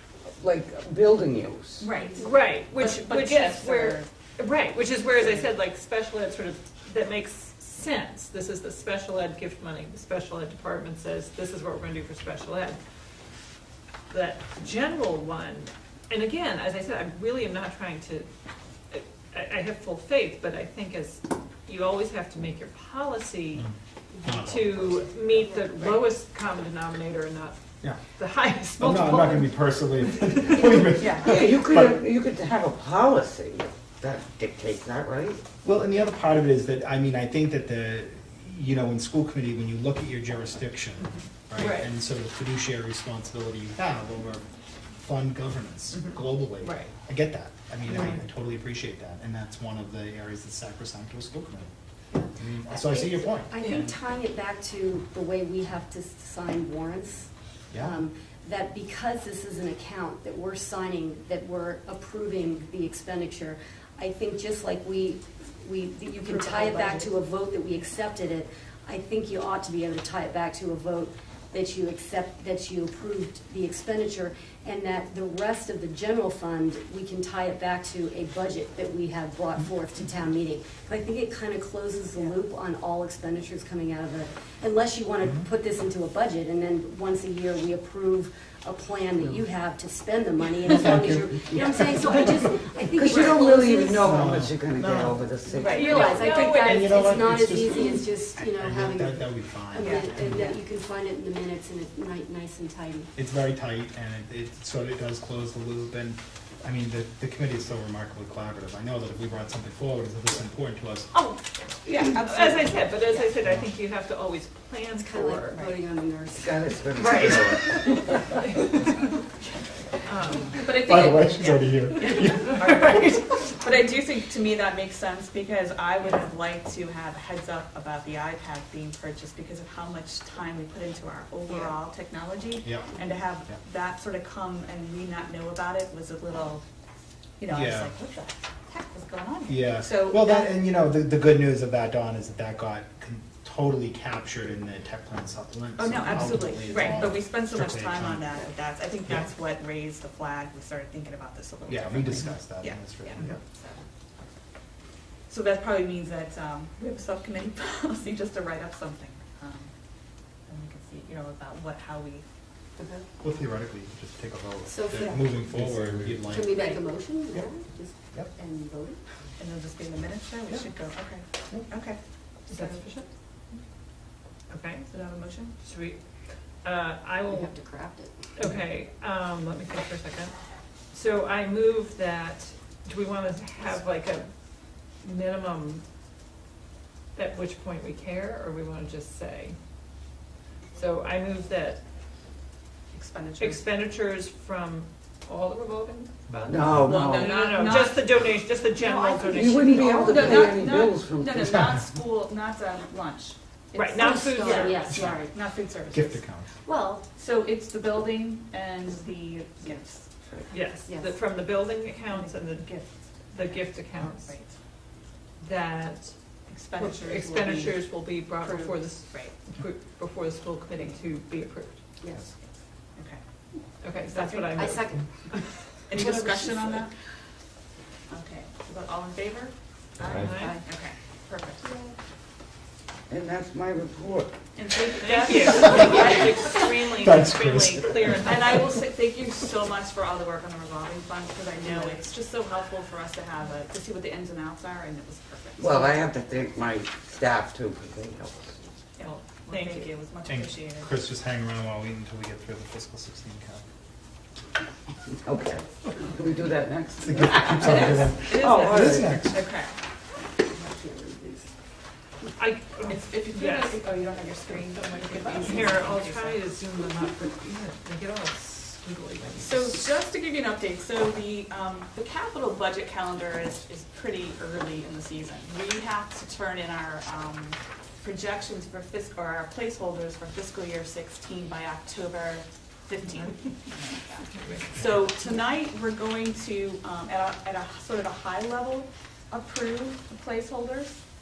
like building use. Right. Right, which, But- but which is gifts where, right, which is where, as I said, like, special ed sort of, that makes sense. This is the special ed gift money, the special ed department says, this is what we're gonna do for special ed. That general one, and again, as I said, I really am not trying to, I, I have full faith, but I think as, you always have to make your policy Mm. to meet the lowest common denominator and not Yeah. the highest I'm not, multiple. I'm not gonna be personally, believe me. Yeah, you could, you could have a policy that dictates that, right? Well, and the other part of it is that, I mean, I think that the, you know, in school committee, when you look at your jurisdiction, Right. Mm-hmm. right? And sort of the fiduciary responsibility you have over fund governance Mm-hmm. globally. Right. I get that. I mean, I Right. I totally appreciate that, and that's one of the areas that's sacrosanct to a school committee. I mean, So I see your point, I think tying it back to the way we have to s- sign warrants. yeah. um, That because this is an account that we're signing, that we're approving the expenditure, I think just like we, we, that you can tie it back to a vote that we accepted it, I think you ought to be able to tie it back to a vote that you accept, that you approved the expenditure, and that the rest of the general fund, we can tie it back to a budget that we have brought forth to town meeting. But I think it kind of closes the loop on all expenditures coming out of the, unless you want Mm-hmm. to put this into a budget, and then once a year, we approve a plan that you have to spend the money, and as long as you're, you know what I'm saying? So I just, I think it Because you don't really even closes- know how much you're gonna get over the six. I Right. realize, I No, think it that is. You it's know what? not It's as just- easy as just, you know, I think having That, that a would be fine. minute, and that you can find it in the minutes and it's ni- nice and tidy. It's very tight, and it, it sort of does close the loop, and, I mean, the, the committee is so remarkably collaborative. I know that if we brought something forward, if it's important to us, Oh, yeah, as I said, but as I said, I think you have to always plan It's kind of like for. voting on the nurse. God, it's gonna. Right. But Um, I think, by the way, it- she's already here. but I do think, to me, that makes sense, because I would have liked to have a heads up about the iPad being purchased because of how much time we put into our overall technology. Yeah. And to have Yeah. that sort of come and we not know about it was a little, you know, I was Yeah. like, what the heck was going on? here? Yeah. So well, that, that- and you know the, the good news of that, Don, is that that got con- totally captured in the tech plan supplement. Oh, so no, ultimately absolutely, it's right, all but we spent so much strictly time on that, economic. that that's, I think Yeah. that's what raised the flag, we started thinking about this a little Yeah, differently. we discussed that. Yeah, that's right. yeah. yeah. So that probably means that um, we have a subcommittee policy just to write up something. um, And we can see, you know, about what, how we, Well, theoretically, you could just take a vote. So that for- moving forward, you'd like. Can we make a motion, is that it? just, Yep. and vote? and it'll just be in the minutes there, we Yeah. should go, okay, okay. Is that sufficient? Okay, Is that a motion? should we, uh, I We will, have to craft it. okay, um, let me think for a second. So I move that, do we want to have like a minimum at which point we care, or we want to just say? So I move that Expenditure. expenditures from all the revolving funds? No, No, no. No, no, Uh, Not- just the donation, just the No, general I think donation. You wouldn't be able to Oh, No, pay not- any not- bills from. No, no, not school, not uh, lunch. Right, It's- not food Oh, service. yes, Sorry, sorry. not food services. Gift account. Well, so it's the building and the gifts. Yes, Yes. the- from the building accounts and the, Gifts. the gift accounts, Right. That Expenditures. will be- expenditures will be brought before the, s- Right, before the school committee to be approved. Yes. okay. Okay, so that's what I I moved. second. Any Whatever discussion she on said. that? Okay, but all in favor? Aye. Okay, perfect. And that's my report. And thank Thank that- you. That's extremely, Thanks, Chris. extremely clear. and- And I will say, thank you so much for all the work on the revolving fund, because I know it's just so helpful for us to have a, to see what the ins and outs are, and it was perfect. Well, I have to thank my staff too, because they helped. Yeah, well, Thank thank you. you, it was much And appreciated. Chris, just hang around while we until we get through the fiscal sixteen count. Okay. Can we do that next? The gift keeps on giving. It is Oh, that- all It is right. next. Okay. I, If if you could, Yes. oh, you don't have your screen, don't worry. you can- here, I'll try to zoom them up, but yeah, they get all squiggly. when you- So just to give you an update, so the, um, the capital budget calendar is, is pretty early in the season. We have to turn in our, um, projections for fiscal, or our placeholders for fiscal year sixteen by October fifteenth. So tonight, we're going to, um, at a, at a sort of a high level, approve the placeholders.